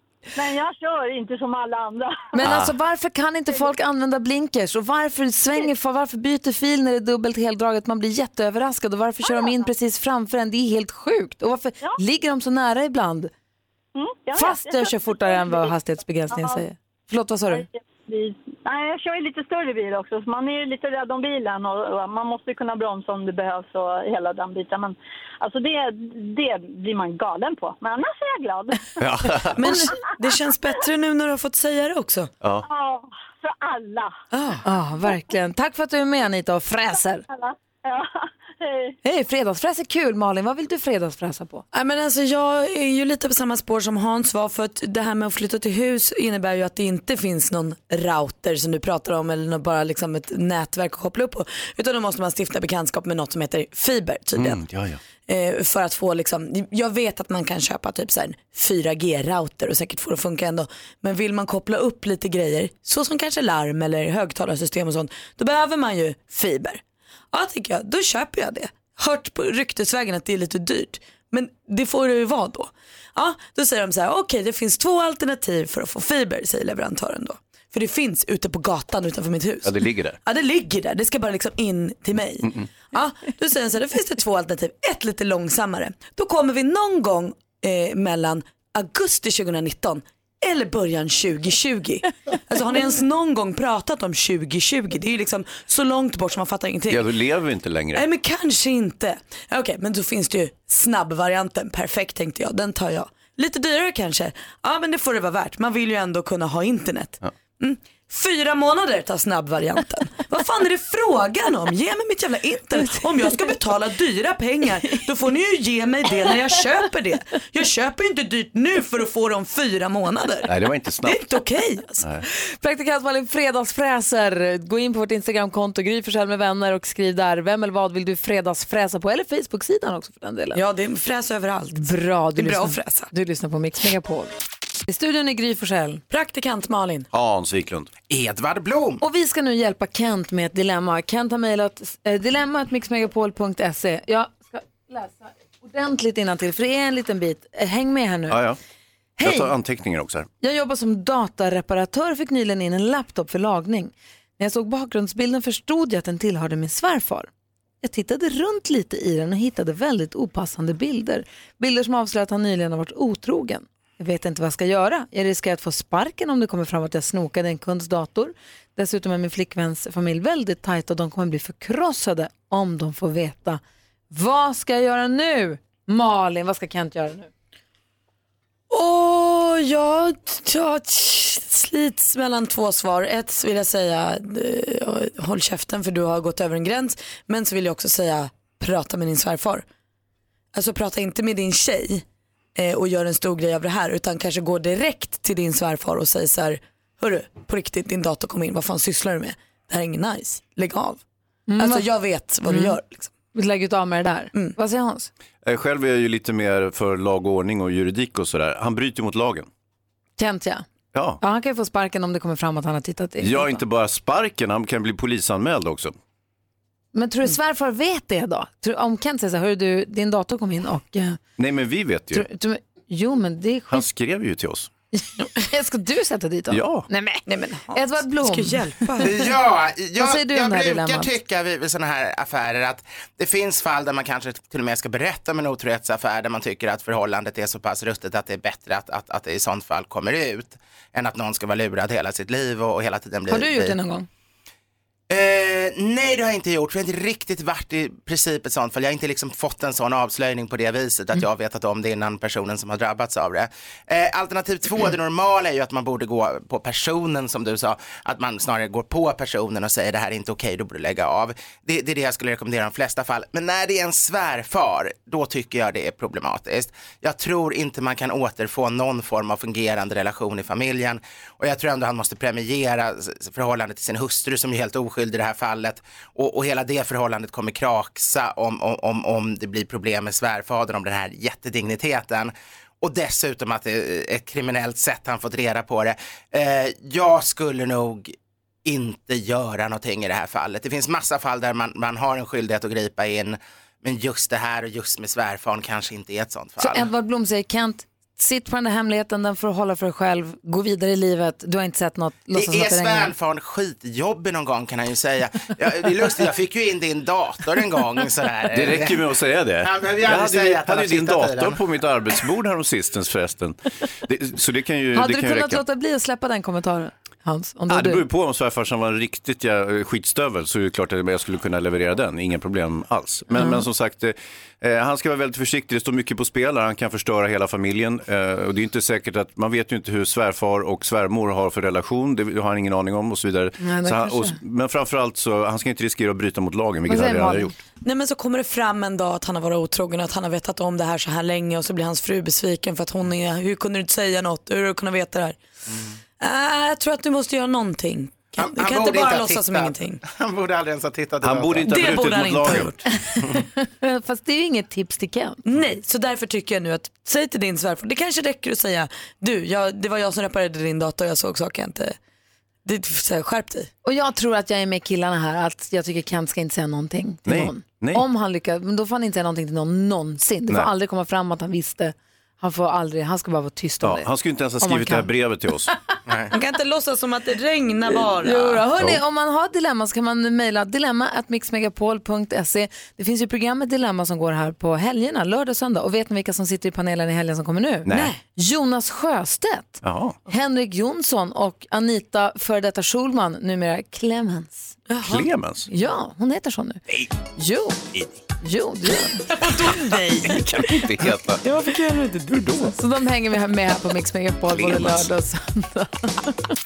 Men jag kör inte som alla andra. Men Ah. alltså varför kan inte folk använda blinkers och varför svänger för varför byter fil när det är dubbelt heldraget? Man blir jätteöverraskad och varför kör de in precis framför en? Det är helt sjukt. Och varför ligger de så nära ibland? Mm, jag Fast jag kör fortare än vad hastighetsbegränsningen Ja. säger. Förlåt, vad sa du? Nej, jag kör ju lite större bil också, så man är ju lite rädd om bilen och, och man måste kunna bromsa om det behövs och hela den biten. Men alltså det, det blir man galen på. Men annars är jag glad. Men det känns bättre nu när du har fått säga det också. Ja. Ja, för alla. Ja, verkligen. Tack för att du är med Anita och fräser. alla. Ja, hej. Hej, fredagsfräs är kul. Malin, vad vill du fredagsfräsa på? Nej, men alltså, jag är ju lite på samma spår som Hans var för att det här med att flytta till hus innebär ju att det inte finns någon router som du pratar om eller nå- bara liksom ett nätverk att koppla upp på. Utan då måste man stifta bekantskap med något som heter fiber tydligen. Mm, ja, ja. Eh, för att få liksom, jag vet att man kan köpa typ så här en 4G-router och säkert få det att funka ändå. Men vill man koppla upp lite grejer, så som kanske larm eller högtalarsystem och sånt, då behöver man ju fiber. Ja tycker jag, då köper jag det. Hört på ryktesvägen att det är lite dyrt, men det får det ju vara då. Ja, då säger de så här, okej det finns två alternativ för att få fiber, säger leverantören då. För det finns ute på gatan utanför mitt hus. ja, det ligger där. Ja det ligger där, det ska bara liksom in till mig. Ja, då säger han så här, då finns det två alternativ, ett lite långsammare. Då kommer vi någon gång eh, mellan augusti 2019 eller början 2020. Alltså har ni ens någon gång pratat om 2020? Det är ju liksom så långt bort som man fattar ingenting. Ja, då lever vi inte längre. Nej men kanske inte. Okej men då finns det ju snabbvarianten, perfekt tänkte jag, den tar jag. Lite dyrare kanske, ja men det får det vara värt, man vill ju ändå kunna ha internet. Mm. Fyra månader tar snabbvarianten. Vad fan är det frågan om? Ge mig mitt jävla internet. Om jag ska betala dyra pengar då får ni ju ge mig det när jag köper det. Jag köper ju inte dyrt nu för att få det om fyra månader. Nej, det var inte Det är snabbt. inte okej alltså. Nej. Praktikant Malin, fredagsfräser. Gå in på vårt Instagramkonto, Gry Forssell med vänner och skriv där vem eller vad vill du fredagsfräsa på eller Facebook-sidan också för den delen. Ja det är fräs överallt. Bra, du Det är bra lyssnar, att fräsa. Du lyssnar på Mix Megapol. I studion är Gry Forssell. Praktikant Malin. Hans Wiklund. Edvard Blom. Och vi ska nu hjälpa Kent med ett dilemma. Kent har mejlat eh, dilemmatmixmegapol.se. Jag ska läsa ordentligt till för det är en liten bit. Eh, Häng med här nu. Ja, ja. Jag Hej! tar anteckningar också här. Jag jobbar som datareparatör och fick nyligen in en laptop för lagning. När jag såg bakgrundsbilden förstod jag att den tillhörde min svärfar. Jag tittade runt lite i den och hittade väldigt opassande bilder. Bilder som avslöjar att han nyligen har varit otrogen. Jag vet inte vad jag ska göra. Jag riskerar att få sparken om det kommer fram att jag snokade en kunds dator. Dessutom är min flickväns familj väldigt tajt och de kommer bli förkrossade om de får veta. Vad ska jag göra nu? Malin, vad ska Kent göra nu? Åh, jag, jag slits mellan två svar. Ett vill jag säga, eh, håll käften för du har gått över en gräns. Men så vill jag också säga, prata med din svärfar. Alltså prata inte med din tjej eh, och gör en stor grej av det här utan kanske gå direkt till din svärfar och säger så här, hörru, på riktigt din dator kom in, vad fan sysslar du med? Det här är inget nice, lägg av. Mm, alltså jag vet vad du Mm. gör. Liksom. Lägg ut av med det där. Vad säger Hans? Eh, Själv är jag ju lite mer för lag och ordning och juridik och sådär. Han bryter ju mot lagen. Kent ja. Ja. ja. Han kan ju få sparken om det kommer fram att han har tittat i. Jag inte bara sparken, han kan bli polisanmäld också. Men tror du svärfar vet det då? Tror, om Kent säger så här, du, din dator kom in och... eh, Nej men vi vet ju. tror, tror, jo men det är Han skrev ju till oss. skit. Ska du sätta dit honom? Ja. Nej men, nej, men Edvard Blom. Ska hjälpa. Ja, jag, Vad säger du om jag det här brukar dilemmat? tycka vid, vid sådana här affärer att det finns fall där man kanske till och med ska berätta om en otrohetsaffär där man tycker att förhållandet är så pass ruttet att det är bättre att, att, att det i sånt fall kommer ut än att någon ska vara lurad hela sitt liv och, och hela tiden bli... Har du gjort bli- det någon gång? Eh, nej, det har jag inte gjort. Jag har inte riktigt varit i princip ett sånt fall. Jag har inte liksom fått en sån avslöjning på det viset att jag har vetat om det innan personen som har drabbats av det. Eh, alternativ två, det normala är ju att man borde gå på personen som du sa. Att man snarare går på personen och säger det här är inte okej, då borde du lägga av. Det, det är det jag skulle rekommendera i de flesta fall. Men när det är en svärfar, då tycker jag det är problematiskt. Jag tror inte man kan återfå någon form av fungerande relation i familjen. Och jag tror ändå han måste premiera förhållandet till sin hustru som är helt oskyldig i det här fallet. Och, och hela det förhållandet kommer kraksa om, om, om, det blir problem med svärfadern, om den här jättedigniteten. Och dessutom att det är ett kriminellt sätt han fått reda på det. Eh, jag skulle nog inte göra någonting i det här fallet. Det finns massa fall där man, man har en skyldighet att gripa in. Men just det här och just med svärfaren kanske inte är ett sånt Så fall. Edvard Blom säger Kent, sitt på den där hemligheten, den får du hålla för dig själv, gå vidare i livet, du har inte sett något, låtsas Är att det regnar. svärfaren skitjobbig någon gång kan han ju säga. Ja, det är lustigt, jag fick ju in din dator en gång sådär. Det räcker med att säga det. Behöver ju jag hade, säga att han hade har ju din tittat i dator den. på mitt arbetsbord häromsistens förresten. Det, så det kan ju, Hade det du kan ju kunnat räcka. låta bli att släppa den kommentaren, Hans? Om det Ja, det beror du? på om svärfarsan var en riktigt ja, skitstövel så är det klart att jag skulle kunna leverera den, inga problem alls. Men, Mm. men som sagt, eh, han ska vara väldigt försiktig, det står mycket på spel, han kan förstöra hela familjen. Eh, och det är inte säkert att, man vet ju inte hur svärfar och svärmor har för relation, det har han ingen aning om och så vidare. Nej, så han, och, men framförallt så, han ska inte riskera att bryta mot lagen, vilket han redan har gjort. Nej men så kommer det fram en dag att han har varit otrogen och att han har vetat om det här så här länge och så blir hans fru besviken för att hon är, hur kunde du inte säga något, hur har du kunnat veta det här? Äh, jag tror att du måste göra någonting. Kan, du kan inte bara ha låtsas som ingenting. Han borde aldrig ens ha tittat Han borde inte ha Det borde han mot inte ha gjort. Fast det är ju inget tips till Kent. Nej, så därför tycker jag nu att säg till din svärfar, det kanske räcker att säga du, jag, det var jag som reparerade din dator, jag såg saker jag inte, det, så här, skärp dig. Och jag tror att jag är med killarna här, att jag tycker Kent ska inte säga någonting till Nej, någon. nej. Om han lyckas, men då får han inte säga någonting till någon någonsin. Det får Nej. aldrig komma fram att han visste. Han får aldrig, han ska bara vara tyst om Ja, det. han skulle inte ens ha Om skrivit det här kan. brevet till oss. Man kan inte låtsas som att det regnar bara. Jo, då. Hörrni, Jo. om man har dilemma så kan man mejla dilemma.mixmegapol.se. Det finns ju programmet Dilemma som går här på helgerna, lördag och söndag. Och vet ni vilka som sitter i panelen i helgen som kommer nu? Nej. Jonas Sjöstedt, Jaha. Henrik Jonsson och Anita före detta Schulman, numera Clemens. Clemens? Ja, hon heter så nu. Nej. Jo. Jo, det gör. Vadå nej? Det kan det inte heta. Ja, varför kan du inte du då? Så de hänger vi här med här på Mix Megapol både lördag och söndag.